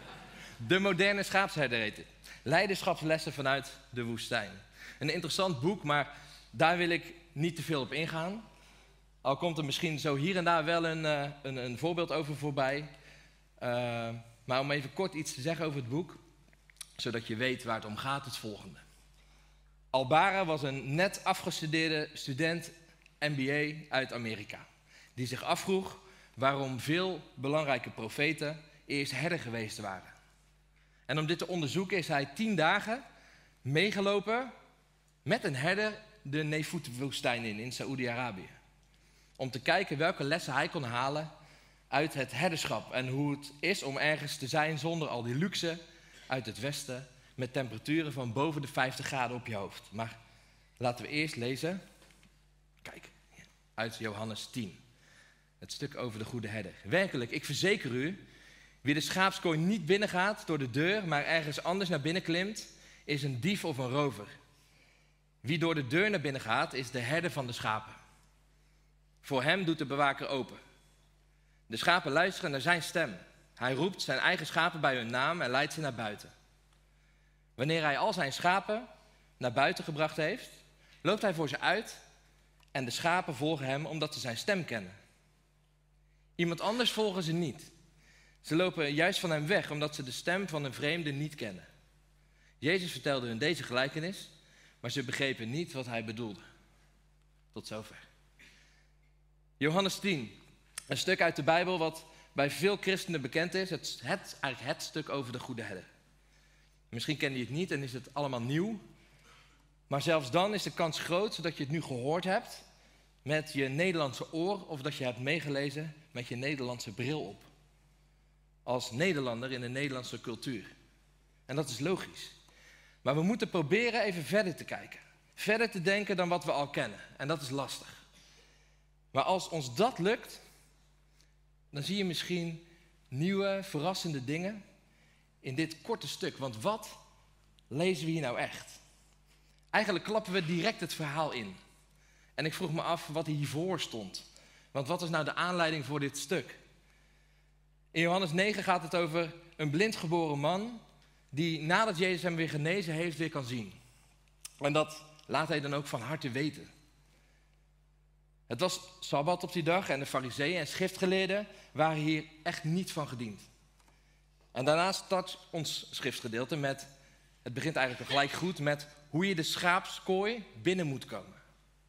De moderne schaapsherder heet het. Leiderschapslessen vanuit de woestijn. Een interessant boek, maar daar wil ik niet te veel op ingaan. Al komt er misschien zo hier en daar wel een, uh, een, een voorbeeld over voorbij. Uh, maar om even kort iets te zeggen over het boek, zodat je weet waar het om gaat, het volgende. Albara was een net afgestudeerde student MBA uit Amerika, die zich afvroeg waarom veel belangrijke profeten eerst herder geweest waren. En om dit te onderzoeken is hij tien dagen meegelopen met een herder de Nefoet-woestijn in, in Saoedi-Arabië. Om te kijken welke lessen hij kon halen uit het herderschap en hoe het is om ergens te zijn zonder al die luxe uit het westen met temperaturen van boven de 50 graden op je hoofd. Maar laten we eerst lezen, kijk, uit Johannes 10. Het stuk over de goede herder. Werkelijk, ik verzeker u, wie de schaapskooi niet binnengaat door de deur, maar ergens anders naar binnen klimt, is een dief of een rover. Wie door de deur naar binnen gaat, is de herder van de schapen. Voor hem doet de bewaker open. De schapen luisteren naar zijn stem. Hij roept zijn eigen schapen bij hun naam en leidt ze naar buiten. Wanneer hij al zijn schapen naar buiten gebracht heeft, loopt hij voor ze uit en de schapen volgen hem omdat ze zijn stem kennen. Iemand anders volgen ze niet. Ze lopen juist van hem weg omdat ze de stem van een vreemde niet kennen. Jezus vertelde hun deze gelijkenis, maar ze begrepen niet wat hij bedoelde. Tot zover. Johannes 10, een stuk uit de Bijbel wat bij veel christenen bekend is. Het, het, eigenlijk het stuk over de goede herder. Misschien ken je het niet en is het allemaal nieuw. Maar zelfs dan is de kans groot zodat je het nu gehoord hebt met je Nederlandse oor of dat je hebt meegelezen met je Nederlandse bril op. Als Nederlander in de Nederlandse cultuur. En dat is logisch. Maar we moeten proberen even verder te kijken. Verder te denken dan wat we al kennen. En dat is lastig. Maar als ons dat lukt, dan zie je misschien nieuwe, verrassende dingen in dit korte stuk. Want wat lezen we hier nou echt? Eigenlijk klappen we direct het verhaal in. En ik vroeg me af wat hiervoor stond. Want wat is nou de aanleiding voor dit stuk? In Johannes 9 gaat het over een blindgeboren man die nadat Jezus hem weer genezen heeft, weer kan zien. En dat laat hij dan ook van harte weten. Het was Sabbat op die dag en de fariseeën en schriftgeleerden waren hier echt niet van gediend. En daarnaast start ons schriftgedeelte met, het begint eigenlijk gelijk goed met hoe je de schaapskooi binnen moet komen.